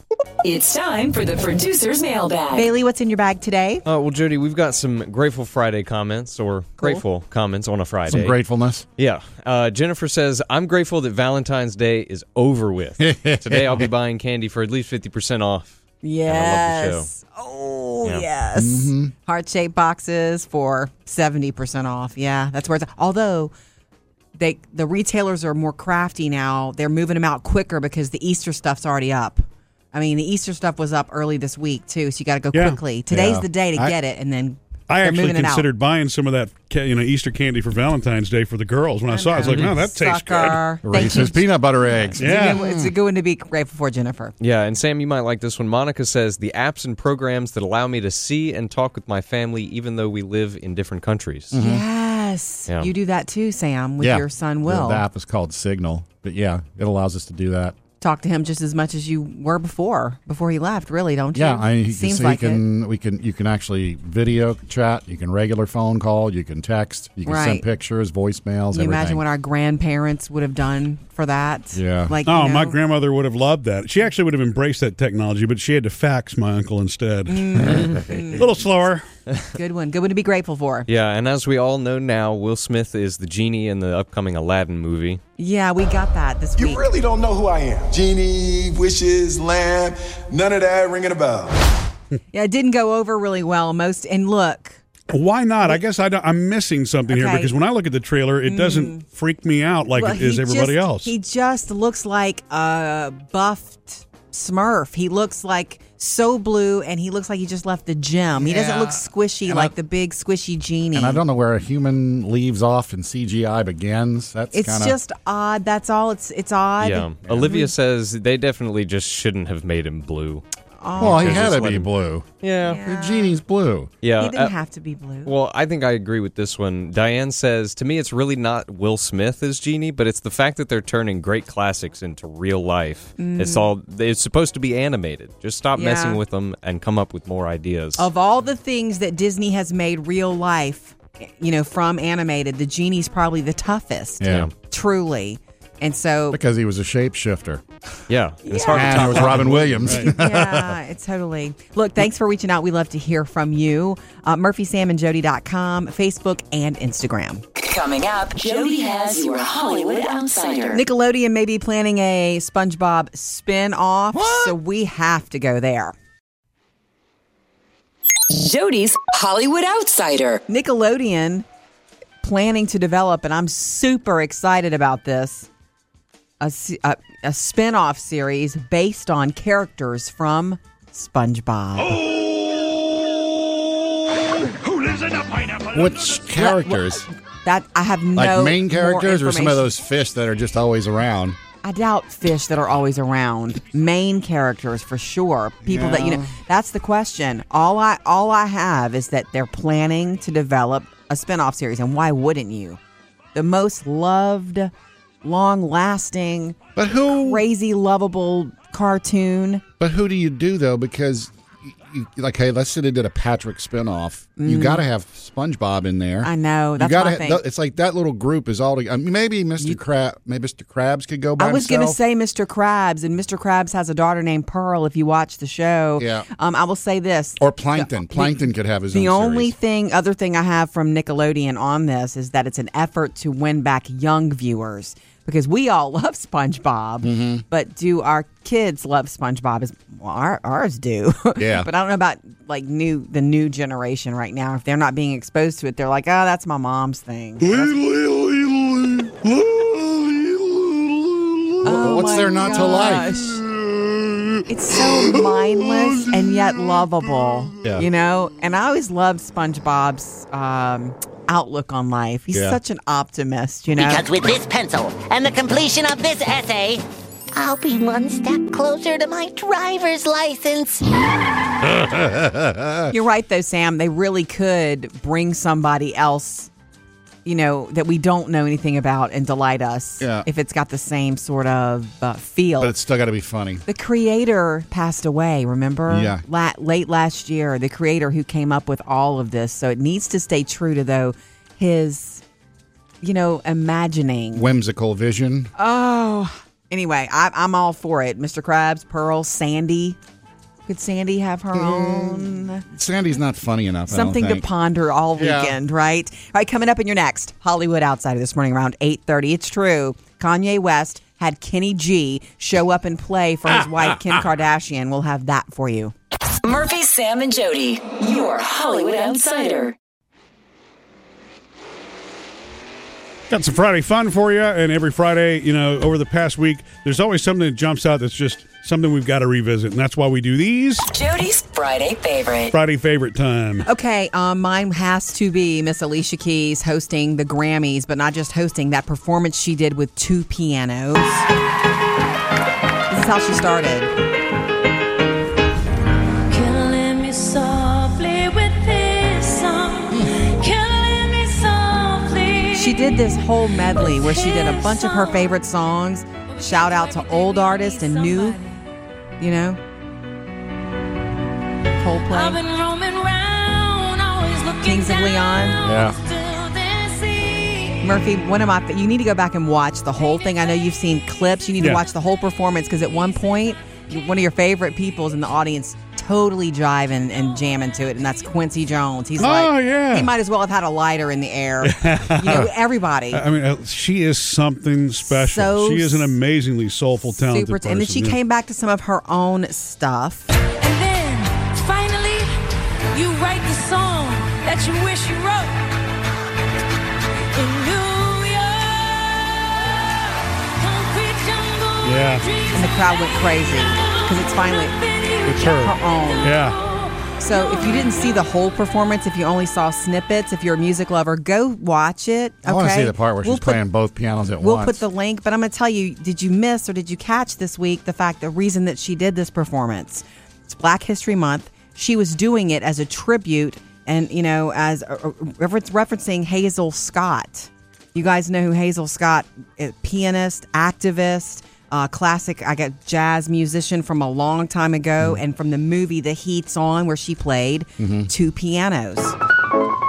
It's time for the producer's mailbag. Bailey, what's in your bag today? Uh, well, Jody, we've got some Grateful Friday comments or grateful comments on a Friday. Some gratefulness. Yeah. Uh, Jennifer says, I'm grateful that Valentine's Day is over with. Today I'll be buying candy for at least 50% off. And I love the Yes. show. Oh, Yeah. yes. Mm-hmm. Heart shaped boxes for 70% off. Yeah, that's where it's. Although they the retailers are more crafty now, they're moving them out quicker because the Easter stuff's already up. I mean, the Easter stuff was up early this week, too, so you got to go Yeah. quickly. Today's Yeah. the day to I- get it, and then I they're actually moving it out. considered buying some of that, ca- you know, Easter candy for Valentine's Day for the girls. When I saw, it, I was like, "No, that tastes Sucker. good." Thank you. Reese's peanut butter eggs. Yeah. It's a good- It's going to be grateful for Jennifer. Yeah, and Sam, you might like this one. Monica says the apps and programs that allow me to see and talk with my family, even though we live in different countries. Mm-hmm. Yes. Yeah. You do that too, Sam, with Yeah. your son, The- Will. The, app is called Signal, but yeah, it allows us to do that. talk to him just as much as you were before before he left really don't you Yeah, I he can- seems so he like it can we can you can actually video chat, you can regular phone call, you can text, you can Right. send pictures, voicemails, can you everything. imagine what our grandparents would have done for that Yeah. like Oh, you know, my grandmother would have loved that. She actually would have embraced that technology, but she had to fax my uncle instead. Mm-hmm. a little slower. good one good one to be grateful for Yeah, Uh, and as we all know now, Will Smith is the genie in the upcoming Aladdin movie. yeah we got that this You week really don't know who I am. Genie, wishes, lamb, none of that ringing a bell. yeah it didn't go over really well most and look Why not? I guess I don't, I'm missing something here Okay. Mm. because when I look at the trailer, it doesn't freak me out like well, it is he everybody just- else. he just looks like a buffed smurf he looks like so blue, and he looks like he just left the gym. He doesn't Yeah. look squishy And I- like the big squishy genie. And I don't know where a human leaves off and CGI begins. That's It's kinda, just odd. That's all. It's it's odd. Yeah. Olivia says they definitely just shouldn't have made him blue. Oh. well, he Because had it's to be letting- blue. Yeah. the genie's blue. Yeah. He didn't uh, have to be blue. Well, I think I agree with this one. Diane says, to me, it's really not Will Smith as Genie, but it's the fact that they're turning great classics into real life. Mm. It's all, it's supposed to be animated. Just stop Yeah. messing with them and come up with more ideas. Of all the things that Disney has made real life, you know, from animated, the genie's probably the toughest. Yeah. Truly. And so, Because he was a shapeshifter. Yeah. It's hard to and top it was Robin Robin Williams. yeah, it's totally. Look, thanks for reaching out. We love to hear from you. Uh, MurphySamandJody.com, Facebook, and Instagram. Coming up, Jody has your Hollywood Outsider. Nickelodeon may be planning a SpongeBob spin off, so we have to go there. Jody's Hollywood Outsider. Nickelodeon planning to develop, and I'm super excited about this. A, se- a, a spin off series based on characters from SpongeBob. Oh. Who lives in a pineapple? Which characters? That I have no Like main more characters or some information. of those fish that are just always around? I doubt fish that are always around. Main characters for sure. People that you know. Yeah. That's the question. All I all I have is that they're planning to develop a spin-off series and why wouldn't you? The most loved, long-lasting, but who crazy lovable cartoon. But who do you do though? Because you, you, like, hey, let's say they did a Patrick spinoff. You Mm. got to have SpongeBob in there. I know. That's you gotta my ha- thing. th- It's like that little group is all. I mean, maybe Mr. Crab, maybe Mr. Krabs could go by I was going to himself. say Mr. Krabs, and Mr. Krabs has a daughter named Pearl. If you watch the show, Yeah. Um, I will say this: or Plankton. Plankton could have his The own only thing, other thing I have from Nickelodeon on this is that it's an effort to win back young viewers because we all love SpongeBob, Mm-hmm. but do our kids love SpongeBob? As well, our, ours do. Yeah. but I don't know about like new the new generation right now. If they're not being exposed to it, they're like, oh, that's my mom's thing. oh Wh- What's there not to like? It's so mindless and yet lovable. Yeah. You know? And I always loved SpongeBob's um, outlook on life. He's Yeah. such an optimist, you know? Because with this pencil and the completion of this essay, I'll be one step closer to my driver's license. You're right, though, Sam. They really could bring somebody else, you know, that we don't know anything about and delight us Yeah. if it's got the same sort of uh, feel. But it's still got to be funny. The creator passed away, remember? Yeah. La- late last year, the creator who came up with all of this. So it needs to stay true to, though, his, you know, imagining. Whimsical vision. Oh, anyway, I, I'm all for it. Mr. Krabs, Pearl, Sandy. Could Sandy have her own Sandy's not funny enough. I Mm-hmm. don't something to think. ponder all Yeah. weekend, right? All right, coming up in your next Hollywood Outsider this morning around 8:30. It's true. Kanye West had Kenny G show up and play for his wife Kim Kardashian. We'll have that for you. Murphy, Sam, and Jody, your Hollywood Outsider. Got some Friday fun for you, and every Friday, you know, over the past week, there's always something that jumps out that's just something we've got to revisit, and that's why we do these Jody's Friday favorite. Friday favorite time. Okay, um, mine has to be Miss Alicia Keys hosting the Grammys, but not just hosting that performance she did with two pianos. This is how she started. Killing me softly with this song. Killing me softly. She did this whole medley where she did a bunch of her favorite songs. Shout out to old artists and new, you know, I've Coldplay, been roaming round, always looking Kings of Leon. Yeah. to the sea. Murphy, one of my, fa- you need to go back and watch the whole thing. I know you've seen clips. You need Yeah. to watch the whole performance because at one point, you- one of your favorite people's in the audience totally jiving and jamming to it, and that's Quincy Jones. He's Oh, like, yeah. he might as well have had a lighter in the air. you know, everybody. I mean, uh, she is something special. So she is an amazingly soulful, talented Super, person. and then she yeah. came back to some of her own stuff. And then, finally, you write the song that you wish you wrote. In New York, concrete jungle. Yeah. And the crowd went crazy. because it's finally It's her. own. Yeah. So if you didn't see the whole performance, if you only saw snippets, if you're a music lover, go watch it. Okay? I want to see the part where We'll she's put- playing both pianos at We'll once. put the link, but I'm going to tell you did you miss or did you catch this week the fact the reason that she did this performance? It's Black History Month. She was doing it as a tribute and, you know, as a, a- reference- referencing Hazel Scott. You guys know who Hazel Scott is pianist, activist, uh, classic, I got jazz musician from a long time ago Mm-hmm. and from the movie The Heat's On, where she played two pianos.